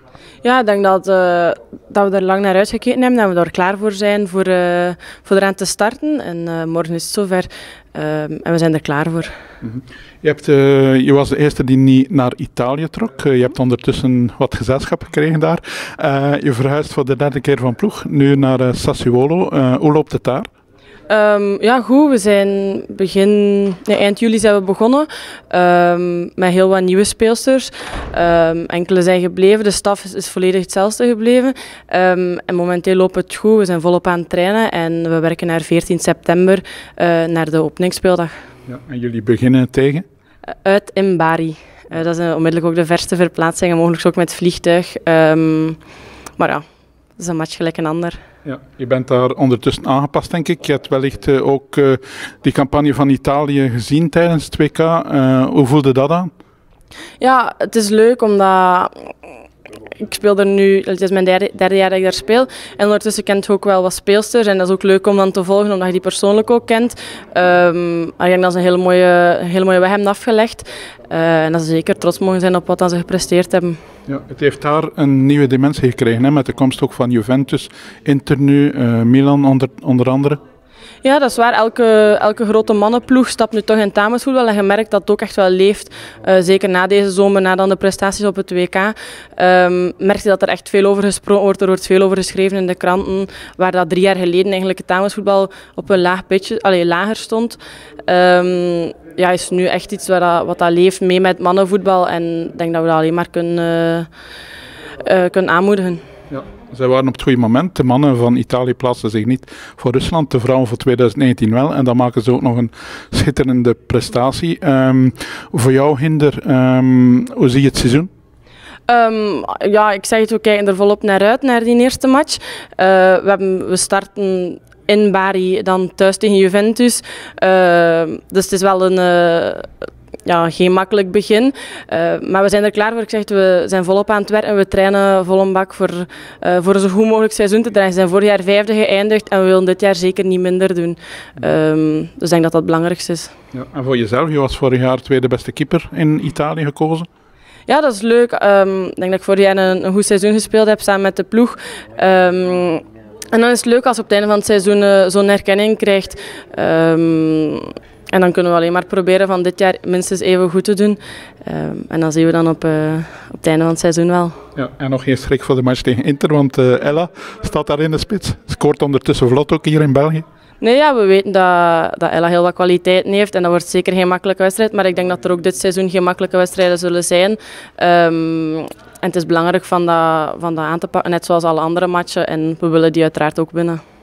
Ja, ik denk dat, dat we er lang naar uitgekeken hebben en we er klaar voor zijn voor, voor eraan te starten. En morgen is het zover en we zijn er klaar voor. Mm -hmm. je, hebt, je was de eerste die niet naar Italië trok. je hebt ondertussen wat gezelschap gekregen daar. je verhuist voor de derde keer van ploeg, nu naar Sassuolo. hoe loopt het daar? Um, ja, goed. We zijn begin, nee, eind juli zijn we begonnen um, met heel wat nieuwe speelsters. Um, enkele zijn gebleven, de staf is, is volledig hetzelfde gebleven. en momenteel loopt het goed. We zijn volop aan het trainen en we werken naar 14 september uh, naar de openingsspeeldag. Ja, en jullie beginnen tegen? Uh, uit in Bari. Uh, dat is onmiddellijk ook de verste verplaatsing en mogelijk ook met vliegtuig. maar ja, dat is een match gelijk een ander. Ja, je bent daar ondertussen aangepast, denk ik. Je hebt wellicht uh, ook uh, die campagne van Italië gezien tijdens het WK. Uh, hoe voelde dat aan? Ja, het is leuk omdat ik speel er nu, het is mijn derde, derde, jaar dat ik daar speel. En ondertussen kent je ook wel wat speelsters. En dat is ook leuk om dan te volgen, omdat je die persoonlijk ook kent. Um, ik dat ze een hele mooie, hele mooie weg hebben afgelegd. Uh, en dat ze zeker trots mogen zijn op wat ze gepresteerd hebben. Ja, het heeft daar een nieuwe dimensie gekregen, hè, met de komst ook van Juventus, Inter nu, uh, Milan onder, onder andere. Ja, dat is waar. Elke, elke grote mannenploeg stapt nu toch in damesvoetbal. En je merkt dat het ook echt wel leeft. Uh, zeker na deze zomer, na dan de prestaties op het WK. Um, ehm, merk je dat er echt veel over gesproken wordt. Er wordt veel over geschreven in de kranten. Waar dat drie jaar geleden eigenlijk het damesvoetbal op een laag pitje, allee, lager stond. Um, ja, is nu echt iets wat dat, wat dat leeft mee met mannenvoetbal. En ik denk dat we dat alleen maar kunnen, uh, uh, kunnen aanmoedigen. Ja. Zij waren op het goede moment. De mannen van Italië plaatsen zich niet voor Rusland, de vrouwen voor 2019 wel. En dan maken ze ook nog een schitterende prestatie. Um, voor jou, Hinder, um, hoe zie je het seizoen? Um, ja, ik zeg het, we kijken er volop naar uit, naar die eerste match. Uh, we, we starten in Bari, dan thuis tegen Juventus. Dus het is wel een, uh, ja, geen makkelijk begin. Uh, maar we zijn er klaar voor. Ik zeg, we zijn volop aan het werken. We trainen vol een bak voor, uh, voor een zo goed mogelijk seizoen te draaien. We zijn vorig jaar vijfde geëindigd en we willen dit jaar zeker niet minder doen. Um, dus ik denk dat dat het belangrijkste is. Ja, en voor jezelf, je was vorig jaar tweede beste keeper in Italië gekozen. Ja, dat is leuk. Um, ik denk dat ik vorig jaar een, een, goed seizoen gespeeld heb samen met de ploeg. Um, en dan is het leuk als je op het einde van het seizoen uh, zo'n erkenning krijgt. Um, en dan kunnen we alleen maar proberen van dit jaar minstens even goed te doen. Um, en dan zien we dan op, uh, op het einde van het seizoen wel. Ja, en nog geen schrik voor de match tegen Inter, want uh, Ella staat daar in de spits. Scoort ondertussen vlot ook hier in België. Nee, ja, we weten dat, dat Ella heel wat kwaliteiten heeft en dat wordt zeker geen makkelijke wedstrijd. Maar ik denk dat er ook dit seizoen geen makkelijke wedstrijden zullen zijn. Um, en het is belangrijk van dat, van dat aan te pakken, net zoals alle andere matchen. En we willen die uiteraard ook winnen.